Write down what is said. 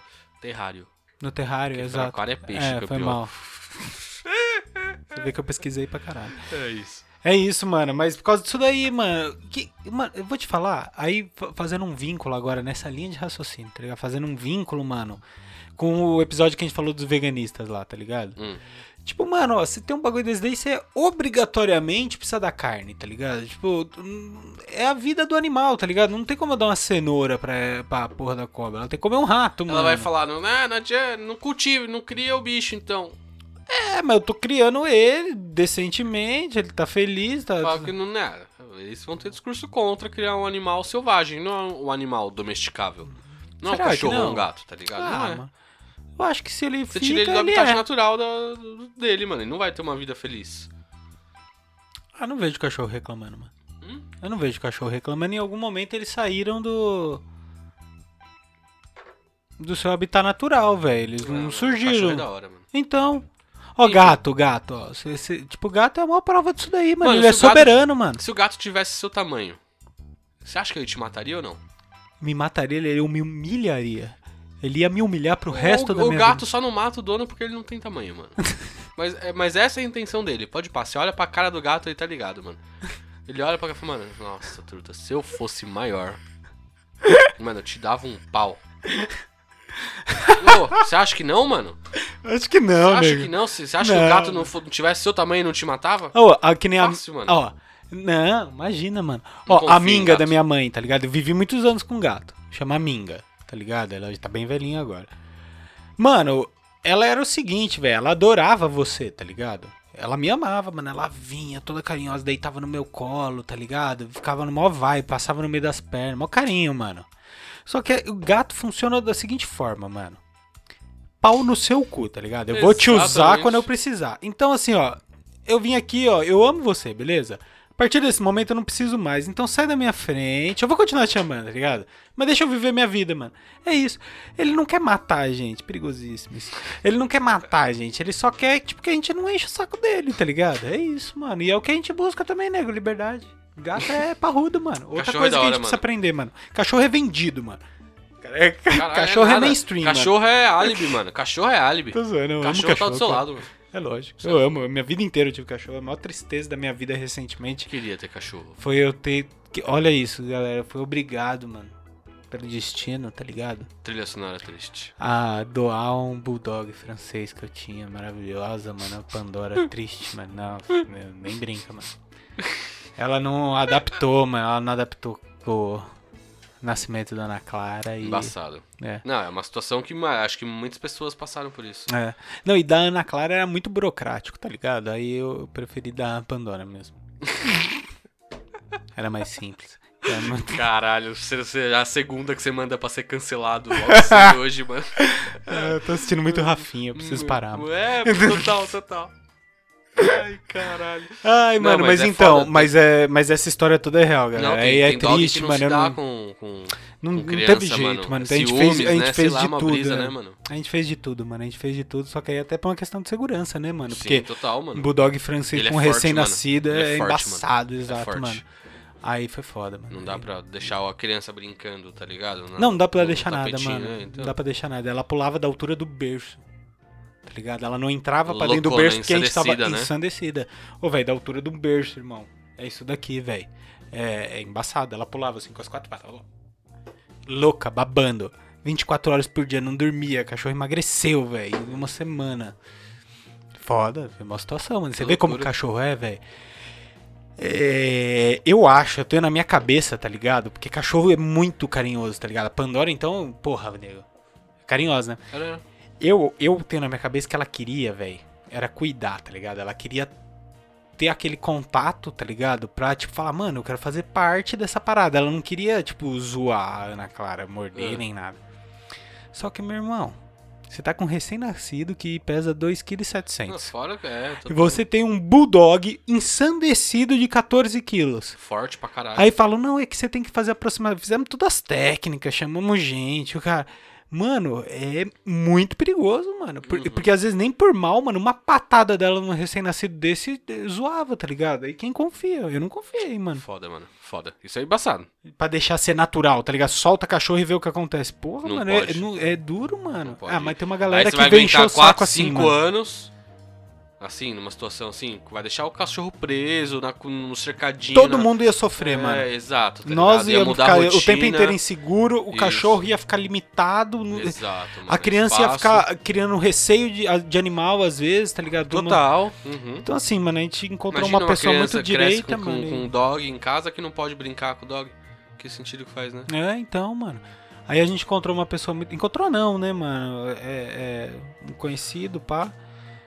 Terrário. No terrário, exato. Aquário é peixe, é, foi campeão. mal. Você vê que eu pesquisei pra caralho. É isso. É isso, mano. Mas por causa disso daí, mano. Que, mano, eu vou te falar. Aí, fa- fazendo um vínculo agora nessa linha de raciocínio, tá ligado? Fazendo um vínculo, mano, com o episódio que a gente falou dos veganistas lá, tá ligado? Hum. Tipo, mano, ó, se tem um bagulho desse daí, você obrigatoriamente precisa da carne, tá ligado? Tipo, tu- hum, é a vida do animal, tá ligado? Não tem como eu dar uma cenoura pra, pra porra da cobra. Ela tem que comer um rato, mano. Ela vai falar, não, né, não, não, adianta, não cultive, não cria o bicho, então. É, mas eu tô criando ele decentemente, ele tá feliz, tá. Fala que não é. Eles vão ter discurso contra criar um animal selvagem, não é um animal domesticável. Não é Será um que cachorro ou não? um gato, tá ligado? Ah, não é. mano. Eu acho que se ele Você fica, tira ele do ele habitat é. natural da- do- dele, mano. Ele não vai ter uma vida feliz. Ah, não vejo cachorro reclamando, mano. Hum? Eu não vejo cachorro reclamando. Em algum momento eles saíram do. Do seu habitat natural, velho. Eles Ah, não, mano, cachorro surgiram. É da hora, mano. Então. Ó, Enfim. gato, gato, ó. Cê- cê- tipo, gato é a maior prova disso daí, mano. Mano, ele é se o gato- soberano, mano. Se o gato tivesse seu tamanho, você acha que ele te mataria ou não? Me mataria, ele, ele me humilharia. Ele ia me humilhar pro resto o, da o minha gato vida. só não mata o dono porque ele não tem tamanho, mano. mas, é- mas essa é a intenção dele. Pode passar. Você olha pra cara do gato, ele tá ligado, mano. Ele olha pra cá e fala, mano, nossa, truta, se eu fosse maior, mano, eu te dava um pau. Ô, você acha que não, mano? Acho que Você não, acha nego. que não? Você você acha que Não. o gato não, fo- não tivesse seu tamanho e não te matava? Ó, a- que nem a. Fácil, mano. Ó, não, imagina, mano. Não Ó, a confio em minga da gato. minha mãe, tá ligado? Eu vivi muitos anos com um gato. Chama Minga, tá ligado? Ela já tá bem velhinha agora. Mano, ela era o seguinte, velho. Ela adorava você, tá ligado? Ela me amava, mano. Ela vinha toda carinhosa, deitava no meu colo, tá ligado? Ficava no maior vai, passava no meio das pernas. Mó carinho, mano. Só que o gato funciona da seguinte forma, mano. Pau no seu cu, tá ligado? Eu vou te usar Exatamente. quando eu precisar. Então, assim, ó, eu vim aqui, ó, eu amo você, beleza? A partir desse momento eu não preciso mais, então sai da minha frente. Eu vou continuar te amando, tá ligado? Mas deixa eu viver minha vida, mano. É isso. Ele não quer matar a gente, perigosíssimo isso. Ele não quer matar a gente, ele só quer, tipo, que a gente não enche o saco dele, tá ligado? É isso, mano. E é o que a gente busca também, nego, liberdade. Gato é parrudo, mano. Outra Cachorro é da coisa que a hora, gente precisa mano. aprender, mano. Cachorro é vendido, mano. Cara, é- Caralho, cachorro é, nada. mainstream, mano. Cachorro é álibe, mano. Cachorro é álibe. Tô zoando, eu amo Cachorro, tá do seu cara. lado, mano. É lógico. Eu amo. Minha vida inteira eu tive cachorro. A maior tristeza da minha vida recentemente Queria ter cachorro. foi eu ter. que- Olha isso, galera. Foi obrigado, mano. Pelo destino, tá ligado? Trilha sonora triste. A doar um bulldog francês que eu tinha, maravilhosa, mano. A Pandora triste, mano. Não, meu, nem brinca, mano. Ela não adaptou, mano. Ela não adaptou o nascimento da Ana Clara e. Embaçado. É. Não, é uma situação que ma- acho que muitas pessoas passaram por isso. É. Não, e da Ana Clara era muito burocrático, tá ligado? Aí eu preferi da Pandora mesmo. era mais simples. Era muito- Caralho, você- você- a segunda que você manda pra ser cancelado logo assim hoje, mano. É, eu tô assistindo muito Rafinha, eu preciso parar. mano. É, total, total. Ai, caralho. Ai, Não, mano, mas mas, é então, foda. mas, é, mas essa história toda é real, galera. Não, tem, Aí é tem dog triste, que não mano. se eu dá não- com, com, Não, com não criança, teve jeito, mano. Então a gente Ciúmes, fez, a gente né? fez Sei lá, de uma tudo. brisa, né? né, mano? A gente fez de tudo, mano. A gente fez de tudo, só que aí é até por uma questão de segurança, né, mano? Porque Sim, total, mano. Bulldog francês Ele é com forte, recém-nascido mano. Ele é, é forte, mano. embaçado, É exato, forte. mano. Aí foi foda, mano. Não dá pra deixar a criança brincando, tá ligado? Na- Não, não dá pra no deixar nada, tapetinho, mano. né? Então, Não dá pra deixar nada. Ela pulava da altura do berço. Tá ligado? Ela não entrava pra Loucona, dentro do berço porque a gente tava ensandecida, né? ensandecida. Ô, velho, da altura do berço, irmão. É isso daqui, velho. É, é embaçado. Ela pulava assim com as quatro patas. Louca, babando. 24 horas por dia, não dormia. Cachorro emagreceu, velho. Em uma semana. Foda, foi uma situação, mano. Você Que vê como o loucura. cachorro é, velho? É, eu acho, eu tenho na minha cabeça, tá ligado? Porque cachorro é muito carinhoso, tá ligado? A Pandora, então, porra, nego. Carinhosa, né? era- Eu, eu tenho na minha cabeça que ela queria, velho, era cuidar, tá ligado? Ela queria ter aquele contato, tá ligado? Pra, tipo, falar, mano, eu quero fazer parte dessa parada. Ela não queria, tipo, zoar a Ana Clara, morder Ah. nem nada. Só que, meu irmão, você tá com um recém-nascido que pesa 2,7 Não, kg. fora que é. tô- E você tem um bulldog ensandecido de 14 quilos. Forte pra caralho. Aí falam, não, é que você tem que fazer aproximar. Fizemos todas as técnicas, chamamos gente, o cara. Mano, é muito perigoso, mano. Por- Uhum. Porque às vezes nem por mal, mano, uma patada dela num recém-nascido desse eh, zoava, tá ligado? Aí quem confia? Eu não confiei, mano. Foda, mano. Foda. Isso é embaçado. Pra deixar ser natural, tá ligado? Solta cachorro e vê o que acontece. Porra, Não mano, é, pode. não- é duro, mano. pode. Ah, mas tem uma Aí galera você que vai vem encher o aguentar saco 4, assim, 5 mano. anos. Assim, numa situação assim, que vai deixar o cachorro preso, na, no cercadinho. Todo na- mundo ia sofrer, É, mano. exato. tá Nós ligado? ia íamos mudar ficar a rotina. o tempo inteiro inseguro, o Isso. cachorro ia ficar limitado. no- Exato, mano. A criança ia Espaço. ficar criando receio de, de animal, às vezes, tá ligado? Do- Total. Uhum. Então, assim, mano, a gente encontrou Imagina uma pessoa criança muito cresce direita, com, mano. Com, e- com um dog em casa que não pode brincar com o dog. Que sentido que faz, né? É, então, mano. Aí a gente encontrou uma pessoa muito. Encontrou não, né, mano? É, é um conhecido, pá.